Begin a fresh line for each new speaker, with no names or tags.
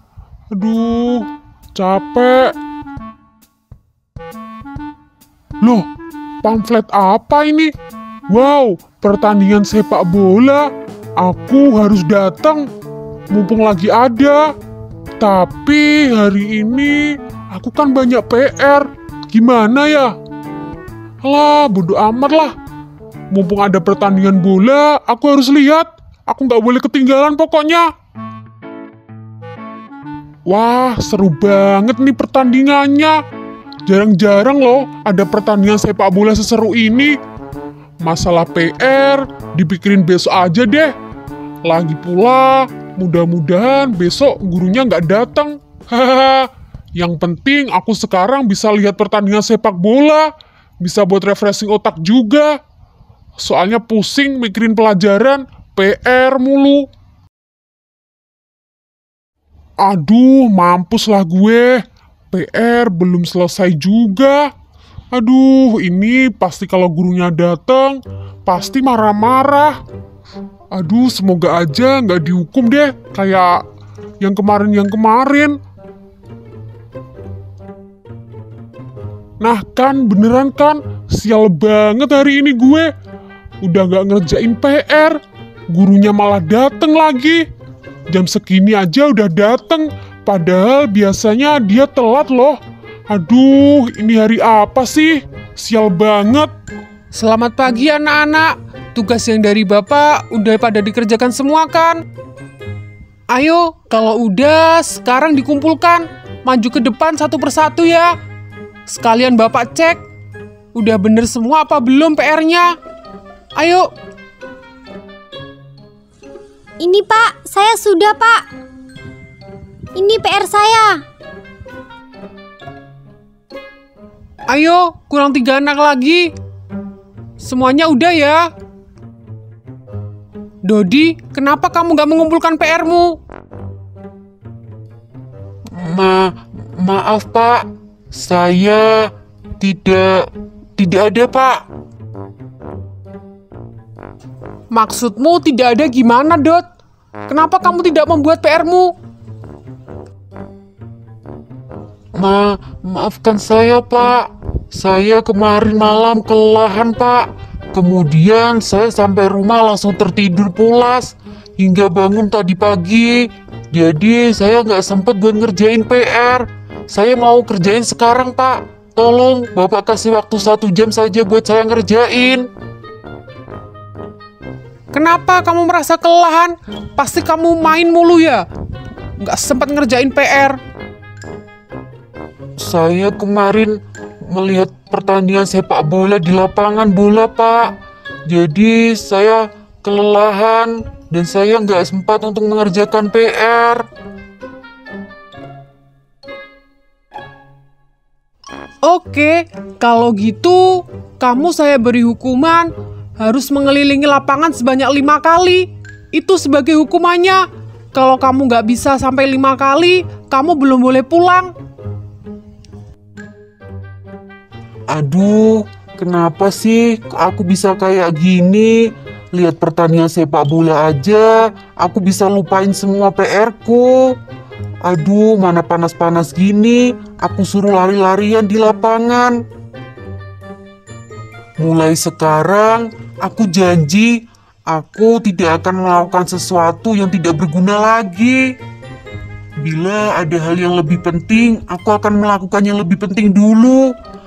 Aduh, capek. Loh, pamflet apa ini? Wow, pertandingan sepak bola. Aku harus datang, mumpung lagi ada. Tapi hari ini aku kan banyak PR. Gimana ya? Lah, bodo amat lah. Mumpung ada pertandingan bola, aku harus lihat. Aku nggak boleh ketinggalan pokoknya. Wah, seru banget nih pertandingannya. Jarang-jarang loh ada pertandingan sepak bola seseru ini. Masalah PR dipikirin besok aja deh. Lagi pula, mudah-mudahan besok gurunya nggak datang. Hahaha. Yang penting aku sekarang bisa lihat pertandingan sepak bola. Bisa buat refreshing otak juga. Soalnya pusing mikirin pelajaran, PR mulu. Aduh, mampus lah gue. PR belum selesai juga. Aduh, ini pasti kalau gurunya datang, pasti marah-marah. Aduh, semoga aja nggak dihukum deh, kayak yang kemarin yang kemarin. Nah kan, beneran kan, sial banget hari ini gue. Udah nggak ngerjain PR, gurunya malah dateng lagi. Jam segini aja udah dateng, padahal biasanya dia telat loh. Aduh, ini hari apa sih? Sial banget.
Selamat pagi anak-anak. Tugas yang dari Bapak udah pada dikerjakan semua kan? Ayo, kalau udah sekarang dikumpulkan. Maju ke depan satu persatu ya. Sekalian Bapak cek. Udah bener semua apa belum PR-nya? Ayo,
Ini pak, saya sudah pak. Ini PR saya.
ayo, kurang tiga anak lagi. Semuanya udah ya. Dodi, kenapa kamu gak mengumpulkan PR-mu?
Ma, maaf Pak, saya tidak tidak ada Pak.
Maksudmu tidak ada gimana, Dot? Kenapa kamu tidak membuat PR-mu?
Ma, maafkan saya Pak. Saya kemarin malam kelelahan Pak. Kemudian saya sampai rumah langsung tertidur pulas hingga bangun tadi pagi. Jadi saya nggak sempet buat ngerjain PR. Saya mau kerjain sekarang Pak. Tolong Bapak kasih waktu satu jam saja buat saya ngerjain.
Kenapa kamu merasa kelelahan? Pasti kamu main mulu ya? Nggak sempat ngerjain PR.
Saya kemarin melihat pertandingan sepak bola di lapangan bola, Pak. Jadi saya kelelahan dan saya nggak sempat untuk mengerjakan PR.
Oke, kalau gitu kamu saya beri hukuman harus mengelilingi lapangan sebanyak lima kali. Itu sebagai hukumannya. Kalau kamu nggak bisa sampai lima kali, kamu belum boleh pulang.
Aduh, kenapa sih aku bisa kayak gini? Lihat pertandingan sepak bola aja, aku bisa lupain semua PR-ku. Aduh, mana panas-panas gini, aku suruh lari-larian di lapangan. Mulai sekarang, aku janji aku tidak akan melakukan sesuatu yang tidak berguna lagi. Bila ada hal yang lebih penting, aku akan melakukan yang lebih penting dulu.